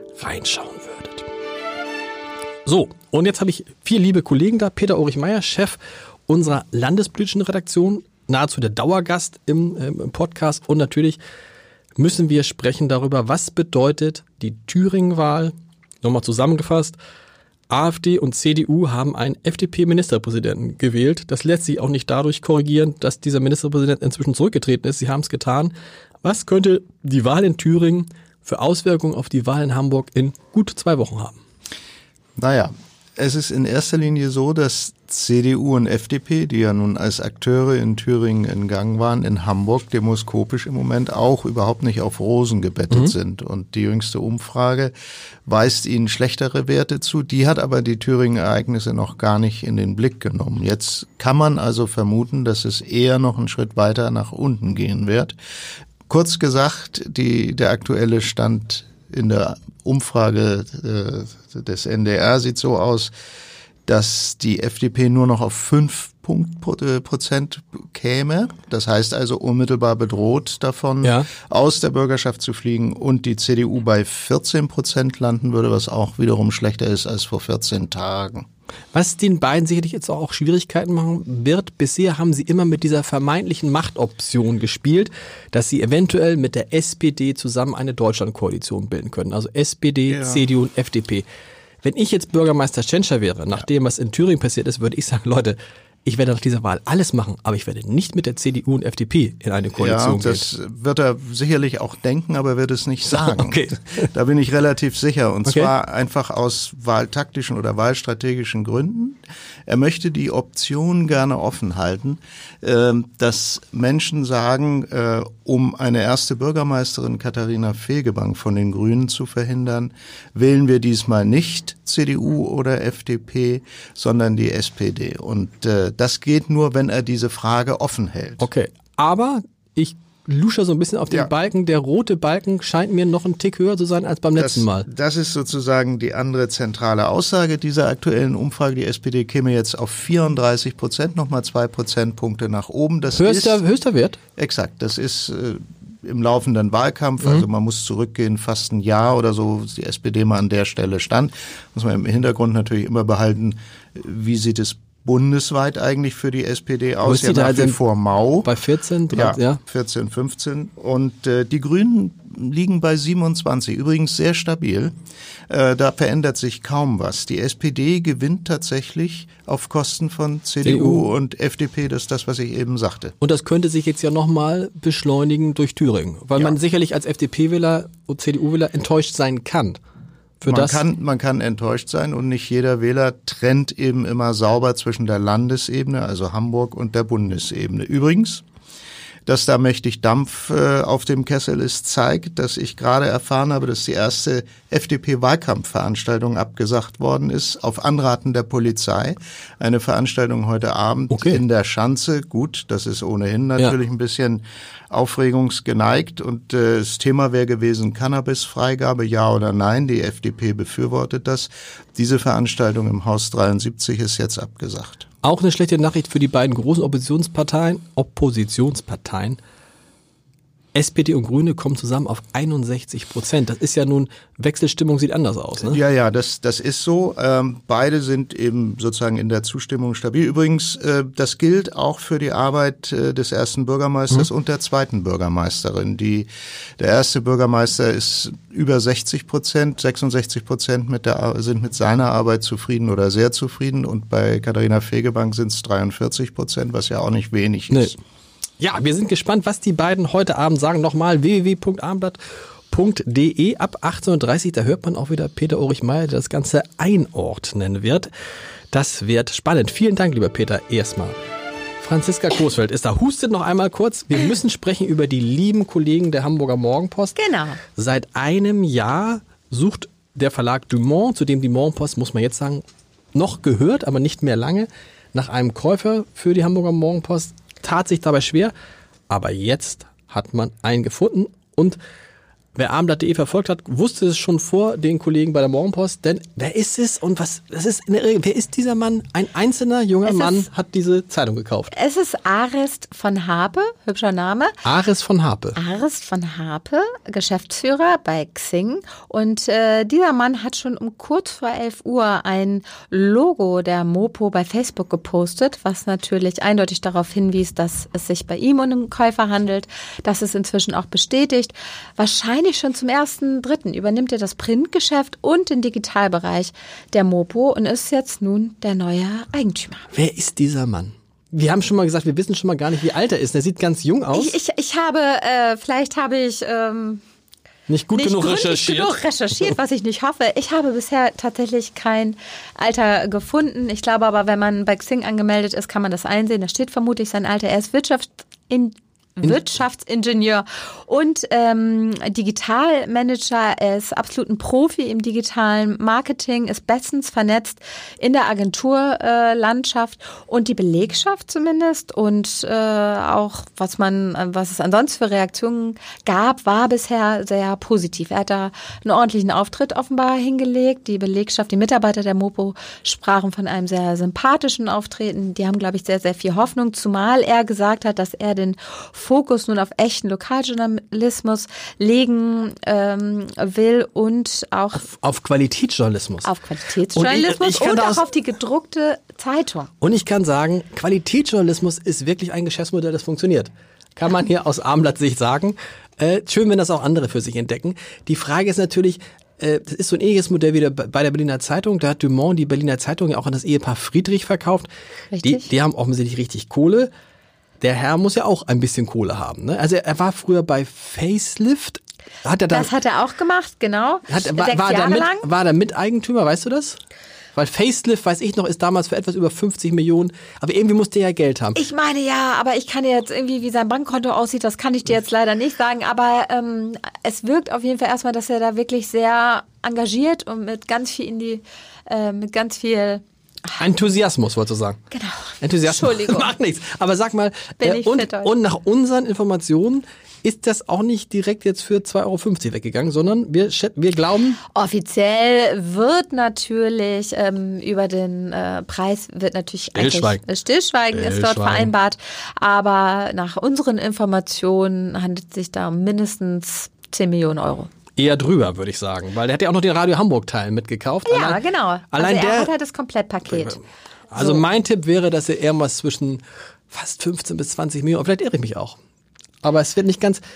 reinschauen. So, und jetzt habe ich vier liebe Kollegen da. Peter Ulrich Meyer, Chef unserer landespolitischen Redaktion, nahezu der Dauergast im, äh, im Podcast. Und natürlich müssen wir sprechen darüber, was bedeutet die Thüringen-Wahl. Nochmal zusammengefasst. AfD und CDU haben einen FDP-Ministerpräsidenten gewählt. Das lässt sich auch nicht dadurch korrigieren, dass dieser Ministerpräsident inzwischen zurückgetreten ist. Sie haben es getan. Was könnte die Wahl in Thüringen für Auswirkungen auf die Wahl in Hamburg in gut zwei Wochen haben? Naja, es ist in erster Linie so, dass CDU und FDP, die ja nun als Akteure in Thüringen in Gang waren, in Hamburg demoskopisch im Moment auch überhaupt nicht auf Rosen gebettet mhm. sind. Und die jüngste Umfrage weist ihnen schlechtere Werte zu. Die hat aber die Thüringen-Ereignisse noch gar nicht in den Blick genommen. Jetzt kann man also vermuten, dass es eher noch einen Schritt weiter nach unten gehen wird. Kurz gesagt, die, der aktuelle Stand in der Umfrage äh, des NDR sieht so aus, dass die FDP nur noch auf fünf Punkt, äh, Prozent käme. Das heißt also unmittelbar bedroht davon, ja. aus der Bürgerschaft zu fliegen und die CDU bei 14 Prozent landen würde, was auch wiederum schlechter ist als vor 14 Tagen. Was den beiden sicherlich jetzt auch Schwierigkeiten machen wird, bisher haben sie immer mit dieser vermeintlichen Machtoption gespielt, dass sie eventuell mit der SPD zusammen eine Deutschlandkoalition bilden können. Also SPD, ja. CDU und FDP. Wenn ich jetzt Bürgermeister Tschentscher wäre, nach dem, was in Thüringen passiert ist, würde ich sagen, Leute, ich werde nach dieser Wahl alles machen, aber ich werde nicht mit der CDU und FDP in eine Koalition ja, das gehen. wird er sicherlich auch denken, aber wird es nicht sagen. Okay. Da bin ich relativ sicher. Und okay. zwar einfach aus wahltaktischen oder wahlstrategischen Gründen. Er möchte die Option gerne offen halten, ähm, dass Menschen sagen, äh, um eine erste Bürgermeisterin Katharina Fegebank von den Grünen zu verhindern, wählen wir diesmal nicht CDU oder FDP, sondern die SPD. Und äh, das geht nur, wenn er diese Frage offen hält. Okay, aber ich lusche so ein bisschen auf den ja. Balken. Der rote Balken scheint mir noch ein Tick höher zu sein als beim das, letzten Mal. Das ist sozusagen die andere zentrale Aussage dieser aktuellen Umfrage. Die SPD käme jetzt auf 34 Prozent, nochmal zwei Prozentpunkte nach oben. Das höchster, ist, höchster Wert? Exakt. Das ist äh, im laufenden Wahlkampf, also man muss zurückgehen, fast ein Jahr oder so, die SPD mal an der Stelle stand, muss man im Hintergrund natürlich immer behalten, wie sieht es bundesweit eigentlich für die SPD aus? da nach wie vor mau. Bei 14? Ja, ja. 14, 15. Und äh, die Grünen liegen bei 27, übrigens sehr stabil. Äh, da verändert sich kaum was. Die SPD gewinnt tatsächlich auf Kosten von CDU, CDU. und FDP, das ist das, was ich eben sagte. Und das könnte sich jetzt ja nochmal beschleunigen durch Thüringen, weil Ja. man sicherlich als FDP-Wähler und CDU-Wähler enttäuscht sein kann. Für man, das, kann, man kann enttäuscht sein und nicht jeder Wähler trennt eben immer sauber zwischen der Landesebene, also Hamburg, und der Bundesebene. Übrigens, dass da mächtig Dampf äh, auf dem Kessel ist, zeigt, dass ich gerade erfahren habe, dass die erste FDP-Wahlkampfveranstaltung abgesagt worden ist, auf Anraten der Polizei. Eine Veranstaltung heute Abend Okay. in der Schanze. Gut, das ist ohnehin natürlich ein bisschen aufregungsgeneigt und äh, das Thema wäre gewesen Cannabisfreigabe, ja oder nein. Die FDP befürwortet das. Diese Veranstaltung im Haus 73 ist jetzt abgesagt. Auch eine schlechte Nachricht für die beiden großen Oppositionsparteien, Oppositionsparteien. SPD und Grüne kommen zusammen auf 61 Prozent. Das ist ja nun, Wechselstimmung sieht anders aus. Ne? Ja, ja, das, das ist so. Ähm, beide sind eben sozusagen in der Zustimmung stabil. Übrigens, äh, das gilt auch für die Arbeit äh, des ersten Bürgermeisters und der zweiten Bürgermeisterin. Die, der erste Bürgermeister ist über 60 Prozent, 66 Prozent mit der, sind mit seiner Arbeit zufrieden oder sehr zufrieden und bei Katharina Fegebank sind es 43 Prozent, was ja auch nicht wenig Nee. Ja, wir sind gespannt, was die beiden heute Abend sagen. Nochmal www.abendblatt.de ab 18.30 Uhr. Da hört man auch wieder Peter Ulrich Meyer, der das Ganze einordnen wird. Das wird spannend. Vielen Dank, lieber Peter, erstmal. Franziska Großfeld ist da. Hustet noch einmal kurz. Wir müssen sprechen über die lieben Kollegen der Hamburger Morgenpost. Genau. Seit einem Jahr sucht der Verlag Dumont, zu dem die Morgenpost, muss man jetzt sagen, noch gehört, aber nicht mehr lange, nach einem Käufer für die Hamburger Morgenpost. Tat sich dabei schwer, aber jetzt hat man einen gefunden und Wer Abendblatt.de verfolgt hat, wusste es schon vor den Kollegen bei der Morgenpost, denn wer ist es und was, das ist, in der Regel, wer ist dieser Mann? Ein einzelner junger Es Mann ist- hat diese Zeitung gekauft. Es ist Arist von Harpe, hübscher Name. Aris von Harpe. Arist von Harpe, Geschäftsführer bei Xing. Und äh, dieser Mann hat schon um kurz vor 11 Uhr ein Logo der Mopo bei Facebook gepostet, was natürlich eindeutig darauf hinwies, dass es sich bei ihm um einen Käufer handelt. Das ist inzwischen auch bestätigt. Wahrscheinlich schon zum ersten Dritten übernimmt er das Printgeschäft und den Digitalbereich der Mopo und ist jetzt nun der neue Eigentümer. Wer ist dieser Mann? Wir haben schon mal gesagt, wir wissen schon mal gar nicht, wie alt er ist. Er sieht ganz jung aus. Ich, ich, ich habe, äh, vielleicht habe ich ähm, nicht gut nicht genug recherchiert. genug recherchiert, was ich nicht hoffe. Ich habe bisher tatsächlich kein Alter gefunden. Ich glaube aber, wenn man bei Xing angemeldet ist, kann man das einsehen. Da steht vermutlich sein Alter. Er ist Wirtschaftsin Wirtschaftsingenieur und ähm, Digitalmanager. Er ist absolut ein Profi im digitalen Marketing, ist bestens vernetzt in der Agenturlandschaft äh, und die Belegschaft zumindest und äh, auch was man, was es ansonsten für Reaktionen gab, war bisher sehr positiv. Er hat da einen ordentlichen Auftritt offenbar hingelegt. Die Belegschaft, die Mitarbeiter der Mopo sprachen von einem sehr sympathischen Auftreten. Die haben, glaube ich, sehr, sehr viel Hoffnung, zumal er gesagt hat, dass er den Fokus nun auf echten Lokaljournalismus legen ähm, will und auch auf, Auf Qualitätsjournalismus. Qualitätsjournalismus Und ich- ich und auch auf die gedruckte Zeitung. Und ich kann sagen, Qualitätsjournalismus ist wirklich ein Geschäftsmodell, das funktioniert. Kann man hier aus Abendblatt-Sicht sagen. Äh, schön, wenn das auch andere für sich entdecken. Die Frage ist natürlich, äh, das ist so ein ähnliches Modell wie bei der Berliner Zeitung. Da hat Dumont die Berliner Zeitung ja auch an das Ehepaar Friedrich verkauft. Richtig. Die, die haben offensichtlich richtig Kohle. Der Herr muss ja auch ein bisschen Kohle haben. Ne? Also er war früher bei Facelift. Hat er da, Das hat er auch gemacht, genau. hat, war, Sechs war, Jahre mit, lang. war er Miteigentümer, weißt du das? Weil Facelift, weiß ich noch, ist damals für etwas über 50 Millionen, aber irgendwie musste er ja Geld haben. Ich meine ja, aber ich kann dir jetzt irgendwie, wie sein Bankkonto aussieht, das kann ich dir jetzt leider nicht sagen. Aber ähm, es wirkt auf jeden Fall erstmal, dass er da wirklich sehr engagiert und mit ganz viel in die, äh, mit ganz viel Enthusiasmus, wolltest du sagen. Genau. Enthusiasmus. Entschuldigung. Macht nichts. Aber sag mal, äh, und, und nach unseren Informationen ist das auch nicht direkt jetzt für 2,50 Euro weggegangen, sondern wir, wir glauben, Offiziell wird natürlich ähm, über den äh, Preis wird natürlich Stillschweigen. eigentlich- äh, Stillschweigen ist dort vereinbart, aber nach unseren Informationen handelt es sich da um mindestens 10 Millionen Euro. Eher drüber, würde ich sagen. Weil der hat ja auch noch den Radio Hamburg-Teil mitgekauft. Ja, Allein- genau. Allein also er der, hat halt das Komplettpaket. Also mein Tipp wäre, dass er irgendwas zwischen fast 15 bis 20 Millionen, vielleicht irre ich mich auch. Aber es wird nicht ganz,